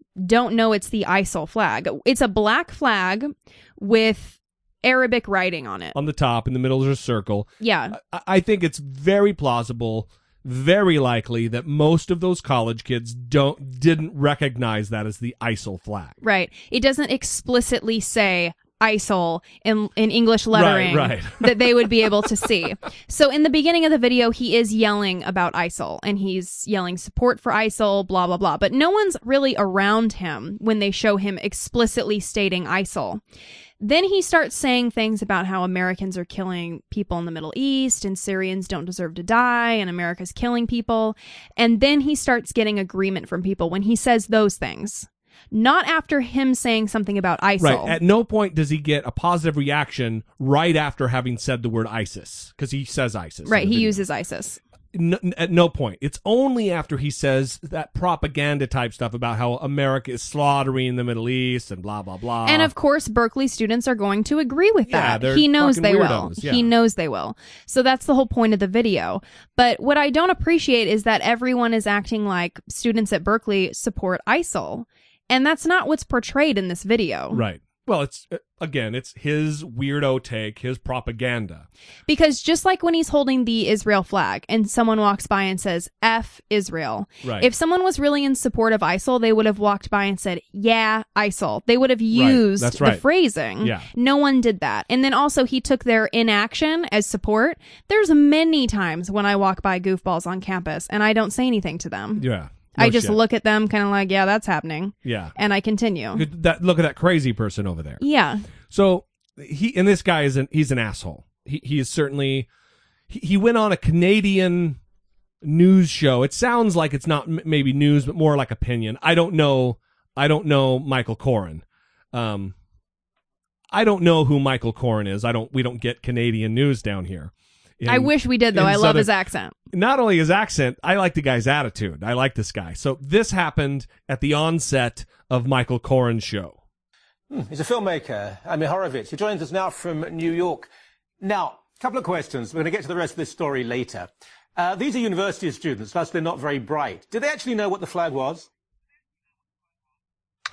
don't know it's the ISIL flag. It's a black flag with Arabic writing on it. On the top, in the middle, there's a circle. Yeah. I, I think it's very plausible, very likely that most of those college kids don't didn't recognize that as the ISIL flag. Right. It doesn't explicitly say ISIL in, in English lettering right. that they would be able to see. So in the beginning of the video, he is yelling about ISIL and he's yelling support for ISIL, blah, blah, blah. But no one's really around him when they show him explicitly stating ISIL. Then he starts saying things about how Americans are killing people in the Middle East and Syrians don't deserve to die and America's killing people. And then he starts getting agreement from people when he says those things. Not after him saying something about ISIL. Right. At no point does he get a positive reaction right after having said the word ISIS because he says ISIS. right. He video. uses ISIS. No, at no point. It's only after he says that propaganda type stuff about how America is slaughtering the Middle East and blah blah blah. And of course, Berkeley students are going to agree with Yeah, that. he knows they will. yeah. He knows they will. So that's the whole point of the video. But what I don't appreciate is that everyone is acting like students at Berkeley support ISIL. And that's not what's portrayed in this video. Right. Well, it's uh, again, it's his weirdo take, his propaganda. Because just like when he's holding the Israel flag and someone walks by and says, F Israel. Right. If someone was really in support of ISIL, they would have walked by and said, Yeah, ISIL. They would have used That's the right. phrasing. Yeah. No one did that. And then also, he took their inaction as support. There's many times when I walk by goofballs on campus and I don't say anything to them. Yeah. I just shit. look at them kind of like, Yeah, that's happening. Yeah. And I continue. That look at that crazy person over there. Yeah. So he and this guy is an he's an asshole. He he is certainly he, he went on a Canadian news show. It sounds like it's not m- maybe news, but more like opinion. I don't know. I don't know Michael Coren. Um, I don't know who Michael Coren is. I don't. We don't get Canadian news down here. I wish we did, though. in I love his accent. Not only his accent, I like the guy's attitude. I like this guy. So this happened at the onset of Michael Coren's show. Hmm, He's a filmmaker, Amir Horowitz. He joins us now from New York. Now, a couple of questions. We're going to get to the rest of this story later. Uh, these are university students, thus they're not very bright. Did they actually know what the flag was?